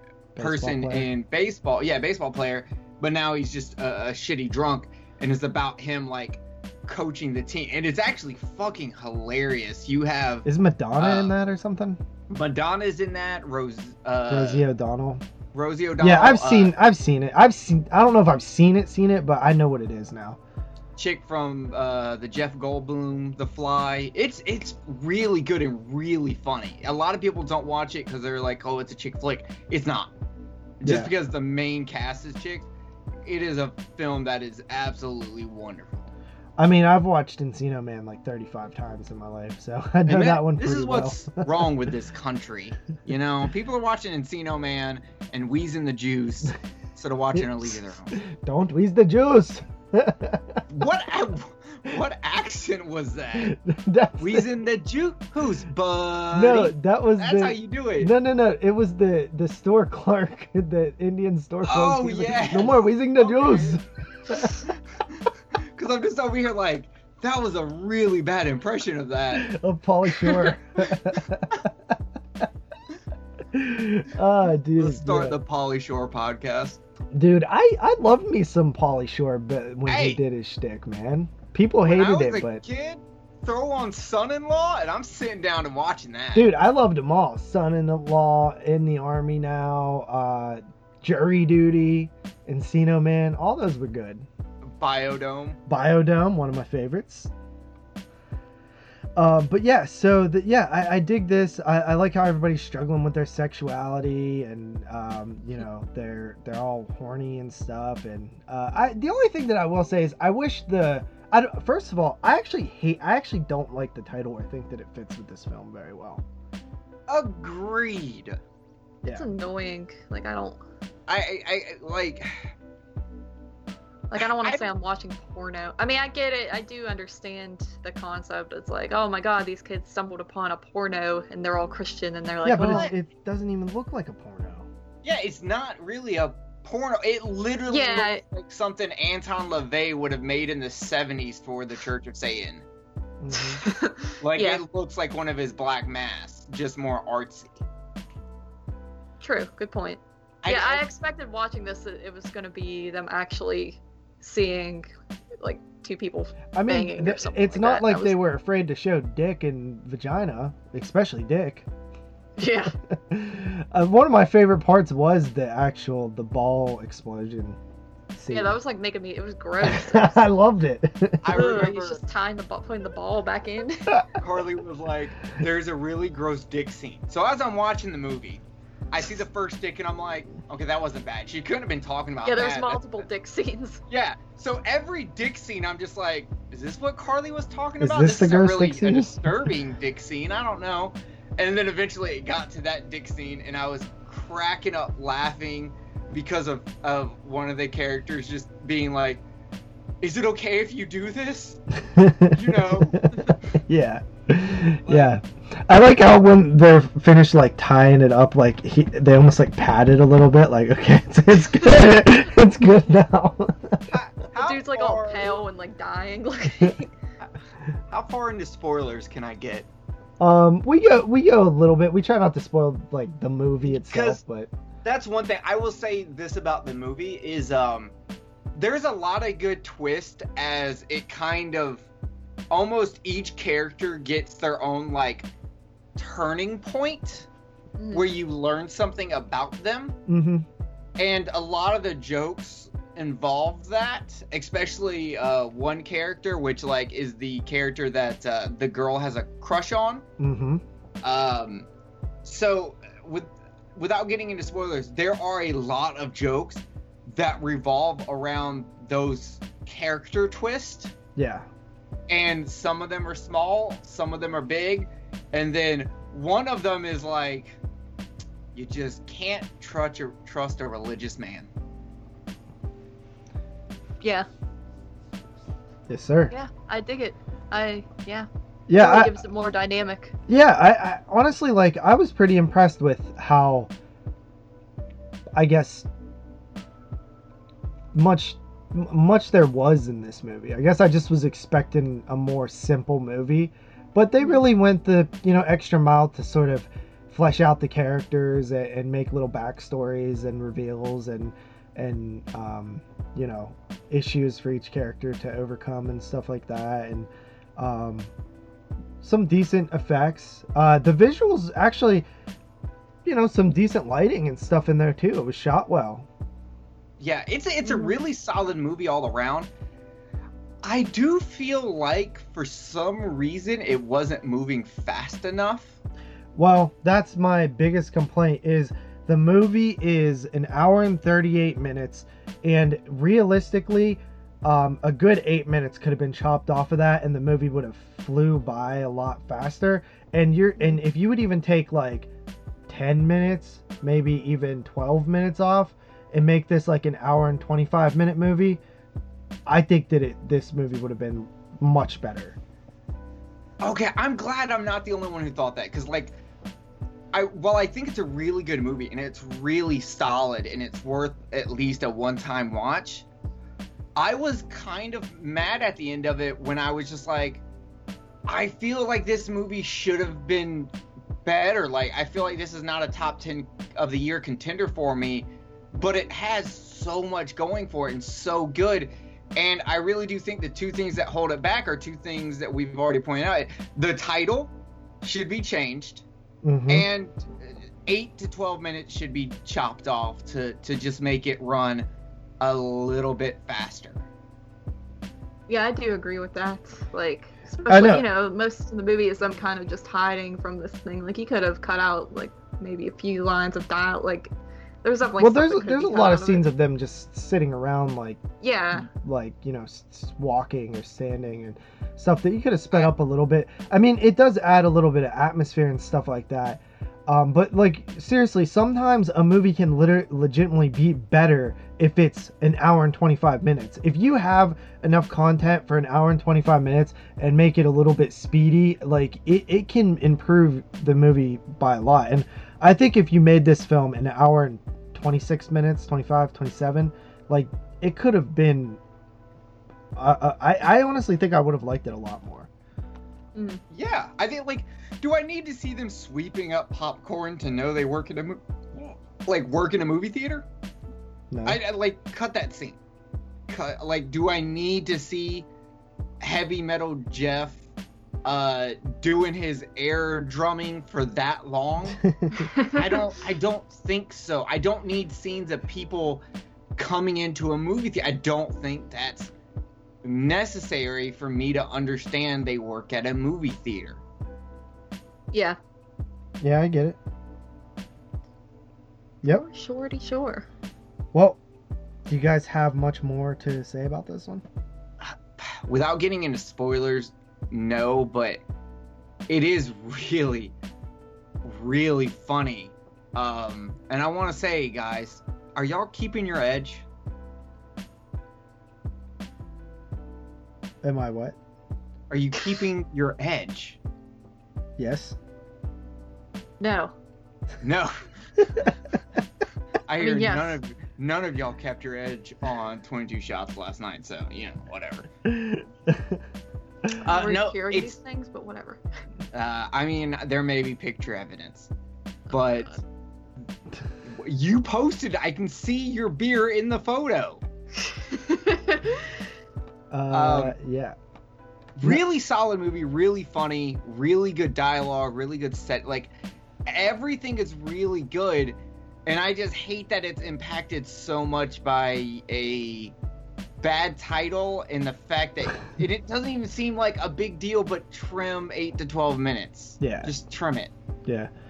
person in baseball. Yeah, baseball player, but now he's just a, a shitty drunk, and it's about him like coaching the team, and it's actually fucking hilarious. You have is Madonna uh, in that or something? Madonna's in that. Rose uh, Rosie O'Donnell. Rosie O'Donnell. Yeah, I've uh, seen I've seen it. I've seen I don't know if I've seen it, seen it, but I know what it is now. Chick from uh, the Jeff Goldblum, The Fly. It's it's really good and really funny. A lot of people don't watch it because they're like, oh, it's a chick flick. It's not. just Yeah. because the main cast is chicks. It is a film that is absolutely wonderful. I mean, I've watched Encino Man like 35 times in my life, so I know And that, one This is what's wrong with this country. You know, people are watching Encino Man and wheezing the juice instead of watching A League of Their Own. Don't wheeze the juice. What what accent was that? That's Wheezing the juice, buddy? no, that was that's the. how you do it. No, no, no! It was the the store clerk, the Indian store clerk. Oh, was like. No more wheezing the Okay. juice. Because I'm just over here like, that was a really bad impression of that. of Pauly Shore. Ah, dude. Let's start yeah. the Pauly Shore podcast. Dude, I I loved me some Pauly Shore, but when Hey. he did his shtick, man, people hated it, a but kid, throw on Son-in-Law, and I'm sitting down and watching that. dude, I loved them all. Son-in-law, in the army now, uh, jury duty, Encino Man, all those were good. Biodome. Biodome, one of my favorites. Uh, but yeah, so the, yeah, I, I dig this. I, I like how everybody's struggling with their sexuality, and um, you know they're they're all horny and stuff. And uh, I the only thing that I will say is I wish the I don't- first of all I actually hate I actually don't like the title or think that it fits with this film very well. Agreed. Yeah. It's annoying. Like I don't I, I, I like. Like I don't want to say I'm watching porno. I mean, I get it. I do understand the concept. It's like, oh my god, these kids stumbled upon a porno and they're all Christian and they're like, yeah, but "Oh, it doesn't even look like a porno. Yeah, it's not really a porno. It literally Yeah. looks like something Anton LaVey would have made in the 70s for the Church of Satan. Mhm. Like, Yeah. it looks like one of his black masks, just more artsy. True. Good point. yeah, I, expected watching this that it was going to be them actually seeing like two people. I mean, banging or th- something it's like not that. like That they were afraid to show dick and vagina, especially dick. Yeah. uh, one of my favorite parts was the actual the ball explosion scene. Yeah, that was like making me. It was gross. I loved it. I Ugh, remember he's just tying the ball, putting the ball back in. Carly was like, there's a really gross dick scene. So as I'm watching the movie, I see the first dick and I'm like, okay, that wasn't bad. She couldn't have been talking about that. yeah, there's that. multiple dick scenes. Yeah. So every dick scene, I'm just like, is this what Carly was talking Is about? this the isn't gross really dick a disturbing dick scene. I don't know. And then eventually it got to that dick scene, and I was cracking up laughing because of of one of the characters just being like, "Is it okay if you do this?" You know. Yeah. Yeah. I like how when they're finished like tying it up, like he, they almost like pat it a little bit, like okay, it's, it's good, it's good now. How, The how dude's like all pale and like dying. Like, How far into spoilers can I get? um, we go we go a little bit. We try not to spoil like the movie itself, 'Cause- but that's one thing I will say this about the movie is um there's a lot of good twist as it kind of almost each character gets their own like turning point mm, where you learn something about them. Hmm and a lot of the jokes involve that especially uh one character which like is the character that uh, the girl has a crush on. Hmm um, so with without getting into spoilers, there are a lot of jokes that revolve around those character twists, yeah. And some of them are small, some of them are big, and then one of them is like, you just can't trust a, trust a religious man. yeah, Yes, sir. yeah, I dig it. I yeah, Yeah, really I, gives it more dynamic. yeah. I, I honestly like. I was pretty impressed with how, I guess, much, m- much there was in this movie. I guess I just was expecting a more simple movie, but they really went the you know extra mile to sort of flesh out the characters and, and make little backstories and reveals and and um, you know issues for each character to overcome and stuff like that and um, some decent effects. Uh, the visuals actually, you know, some decent lighting and stuff in there too. It was shot well. Yeah, it's a, it's a Mhm. really solid movie all around. I do feel like for some reason it wasn't moving fast enough. Well, that's my biggest complaint is The movie is an hour and 38 minutes, and realistically, um, a good eight minutes could have been chopped off of that, and the movie would have flew by a lot faster. And you're and if you would even take like 10 minutes, maybe even 12 minutes off, and make this like an hour and 25 minute movie, I think that it this movie would have been much better. Okay, I'm glad I'm not the only one who thought that because like I well I think it's a really good movie and it's really solid and it's worth at least a one-time watch. I was kind of mad at the end of it when I was just like I feel like this movie should have been better. Like I feel like this is not a top 10 of the year contender for me, but it has so much going for it and so good. And I really do think the two things that hold it back are two things that we've already pointed out. The title should be changed, Mhm. and eight to twelve minutes should be chopped off to to just make it run a little bit faster. Yeah, I do agree with that. Like, especially know. you know, most of the movie is them kind of just hiding from this thing. Like, you could have cut out like maybe a few lines of dialogue. Like, there's well, there's there's a lot of scenes it. of them just sitting around like Yeah, like you know walking or standing and stuff that you could have sped up a little bit. I mean it does add a little bit of atmosphere and stuff like that. Um, but like seriously sometimes a movie can liter- legitimately be better if it's an hour and 25 minutes. If you have enough content for an hour and 25 minutes and make it a little bit speedy like it, it can improve the movie by a lot. And i think if you made this film an hour and 26 minutes 25 27 like it could have been uh, I, I honestly think I would have liked it a lot more. Yeah, I think like, do I need to see them sweeping up popcorn to know they work in a mo- like work in a movie theater? No. I, I like cut that scene. Cut like, do I need to see heavy metal Jeff uh doing his air drumming for that long? I don't I don't think so. I don't need scenes of people coming into a movie theater. I don't think that's necessary for me to understand they work at a movie theater. yeah. yeah, I get it. Yep. Sure, shorty, sure. Well, do you guys have much more to say about this one? Without getting into spoilers, no, but it is really really funny. Um and I want to say guys, are y'all keeping your edge? Am I what? Are you keeping your edge? Yes. No. No. I mean, hear yes. none of none of y'all kept your edge on 22 shots last night, so you know whatever. Uh, We're no, hearing these it's things, but whatever. uh, I mean there may be picture evidence, but you posted. I can see your beer in the photo. uh, yeah. Really solid movie, really funny, really good dialogue, really good set. Like everything is really good, and I just hate that it's impacted so much by a bad title and the fact that it, it doesn't even seem like a big deal. But trim eight to twelve minutes. Yeah. just trim it. Yeah.